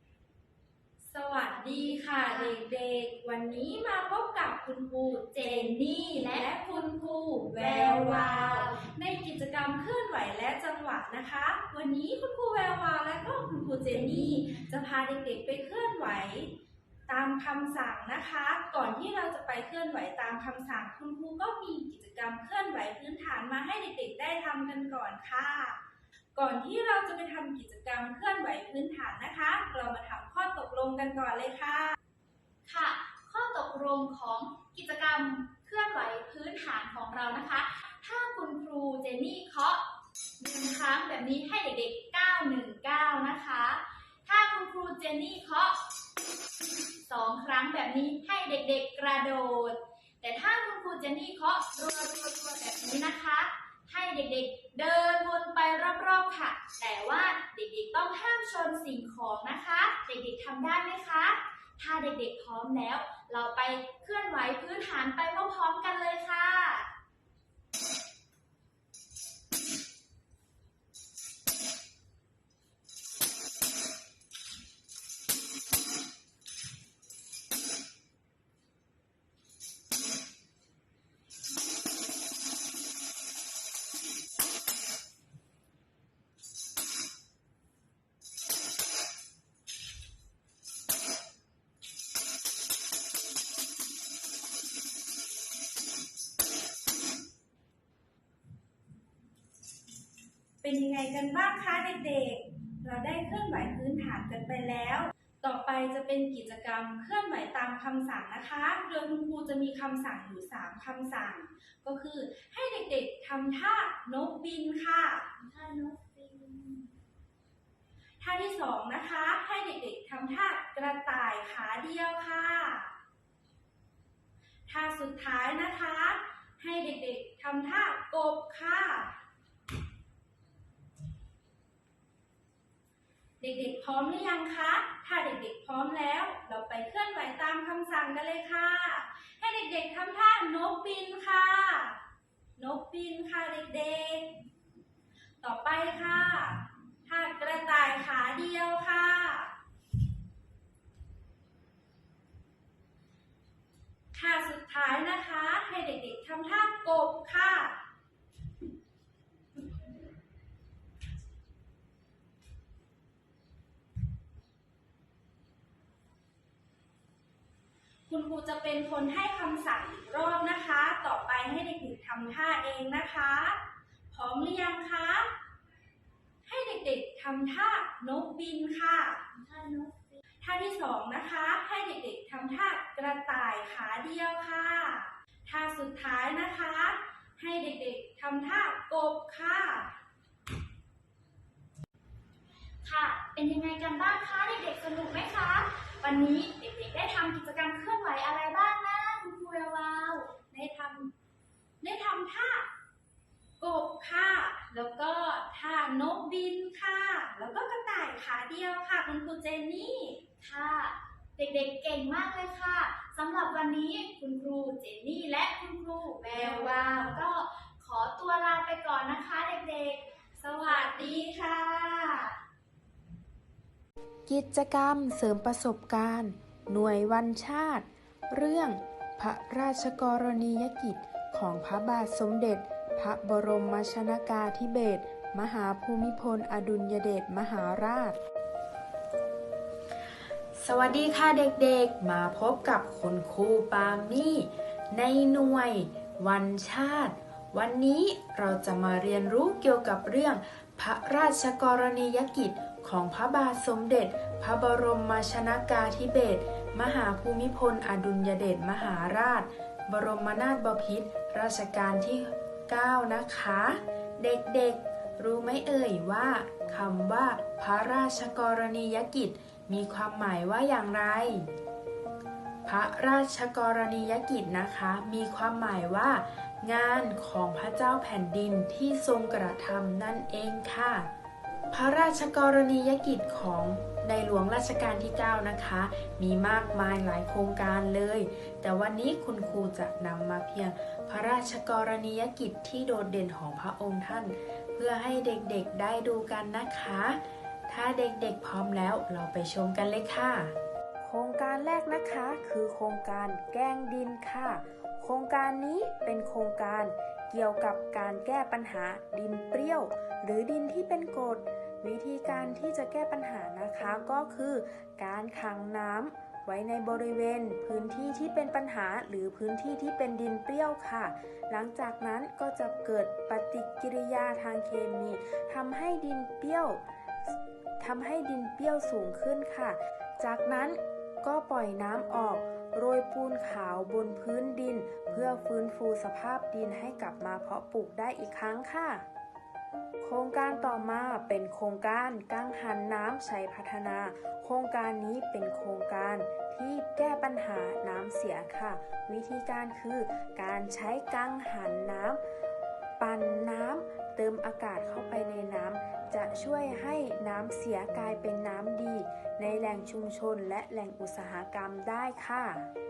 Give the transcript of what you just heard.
ดีค่ะเด็กๆ วันนี้มาพบกับคุณครูเจนนี่และคุณครูแวววาวในกิจกรรมเคลื่อนไหวและจังหวะนะคะ วันนี้คุณครูแวววาวและก็คุณครูเจนนี่จะพาเด็กๆไปเคลื่อนไหว ตามคำสั่งนะคะ ก่อนที่เราจะไปเคลื่อนไหวตามคำสั่ง คุณครูก็มีกิจกรรมเคลื่อนไหวพื้นฐานมาให้เด็กๆ ได้ทำกันก่อนค่ะ ก่อนที่เราจะไปทำกิจกรรมเคลื่อนไหวพื้นฐานนะคะ เรามาทำข้อตกลงกันก่อนเลยค่ะ ค่ะ ข้อตกลงของกิจกรรมเคลื่อนไหวพื้นฐานของเรานะคะ ถ้าคุณครูเจนนี่เคาะหนึ่งครั้งแบบนี้ให้เด็กๆ 919 นะคะ ถ้าคุณครูเจนนี่เคาะสองครั้งแบบนี้ให้เด็กๆกระโดด แต่ถ้าคุณครูเจนนี่เคาะรัวๆแบบนี้นะคะ ให้เด็กๆเดิน รอบๆค่ะ แต่ว่าเด็กๆต้องห้ามชนสิ่งของนะคะ เด็กๆทำได้ไหมคะ ถ้าเด็กๆพร้อมแล้ว เราไปเคลื่อนไหวพื้นฐานไปพร้อมๆกันเลยค่ะ เป็นยังไงกันบ้างคะเด็กๆ เราได้เคลื่อนไหวพื้นฐานกันไปแล้ว ต่อไปจะเป็นกิจกรรมเคลื่อนไหวตามคำสั่งนะคะโดยคุณครูจะมีคำสั่งอยู่3คำสั่ง ก็คือให้เด็กๆทำท่านกบินค่ะท่านกบินท่าที่สองนะคะให้เด็กๆทำท่ากระต่ายขาเดียวค่ะท่าสุดท้ายนะคะ ให้เด็กๆทำท่ากบค่ะ เด็กๆ พร้อมหรือยังคะ ถ้าเด็กๆ พร้อมแล้ว เราไปเคลื่อนไหวตามคำสั่งกันเลยค่ะ ให้เด็กๆทำท่านกบินค่ะ นกบินค่ะเด็กๆ ต่อไปค่ะท่ากระต่ายขาเดียวค่ะ ท่าสุดท้ายนะคะ ให้เด็กๆทำท่ากบค่ะ ครูจะเป็นคนให้คำสั่งอีกรอบนะคะ ต่อไปให้เด็กๆทำท่าเองนะคะ พร้อมหรือยังคะ ให้เด็กๆทำท่านกบินค่ะท่านกบินท่าที่สองนะคะ ให้เด็กๆทำท่ากระต่ายขาเดียวค่ะ ท่าสุดท้ายนะคะ ให้เด็กๆทำท่ากบค่ะ ค่ะ เป็นยังไงกันบ้างคะเด็กๆสนุกไหมคะ วันนี้เด็กๆได้ทำกิจกรรมเคลื่อนไหวอะไรบ้างนะคุณครูแวววาวได้ทำได้ทำท่ากบค่ะ แล้วก็ท่านกบินค่ะ แล้วก็กระต่ายขาเดียวค่ะ คุณครูเจนนี่ค่ะ เด็กๆเก่งมากเลยค่ะสำหรับวันนี้คุณครูเจนนี่และคุณครูแวววาวก็ขอตัวลาไปก่อนนะคะเด็กๆ สวัสดีค่ะ กิจกรรมเสริมประสบการณ์ หน่วยวันชาติ เรื่องพระราชกรณียกิจของพระบาทสมเด็จ พระบรมชนากาธิเบศรมหาภูมิพล อดุลยเดชมหาราช สวัสดีค่ะเด็กๆ มาพบกับคุณครูปามี่ ในหน่วย วันชาติ วันนี้เราจะมาเรียนรู้เกี่ยวกับเรื่อง พระราชกรณียกิจของพระบาทสมเด็จ พระบรมมชนากาธิเบศรมหาภูมิพล อดุลยเดชมหาราช บรมนาถบพิตรรัชกาลที่ 9 นะคะ เด็กๆ รู้ไหมเอ่ยว่าคำว่า พระราชกรณียกิจ มีความหมายว่าอย่างไร พระราชกรณียกิจนะคะ มีความหมายว่า งานของพระเจ้าแผ่นดินที่ทรงกระทำนั่นเองค่ะ พระราชกรณียกิจของ ในหลวงรัชกาลที่ 9 นะคะ มีมากมายหลายโครงการเลย แต่วันนี้คุณครูจะนำมาเพียงพระราชกรณียกิจที่โดดเด่นของพระองค์ท่าน เพื่อให้เด็กๆได้ดูกันนะคะ ถ้าเด็กๆพร้อมแล้วเราไปชมกันเลยค่ะ โครงการแรกนะคะคือโครงการแกล้งดินค่ะ โครงการนี้เป็นโครงการเกี่ยวกับการแก้ปัญหาดินเปรี้ยว หรือดินที่เป็นกรด วิธีการที่จะแก้ปัญหานะคะก็คือการขังน้ำไว้ในบริเวณ พื้นที่ที่เป็นปัญหาหรือพื้นที่ที่เป็นดินเปรี้ยวค่ะ หลังจากนั้นก็จะเกิดปฏิกิริยาทางเคมีทำให้ดินเปรี้ยวทำให้ดินเปรี้ยวสูงขึ้นค่ะ จากนั้นก็ปล่อยน้ำออกโรยปูนขาวบนพื้นดิน เพื่อฟื้นฟูสภาพดินให้กลับมาเพาะปลูกได้อีกครั้งค่ะ ครงการต่อมาเป็นโครงการกังหันน้ำใช้พัฒนา โครงการนี้เป็นโครงการที่แก้ปัญหาน้ำเสียค่ะ วิธีการคือการใช้กังหันน้ำปั่นน้ำเติมอากาศเข้าไปในน้ำจะช่วยให้น้ำเสียกลายเป็นน้ำดี ในแหล่งชุมชนและแหล่งอุตสาหกรรมได้ค่ะ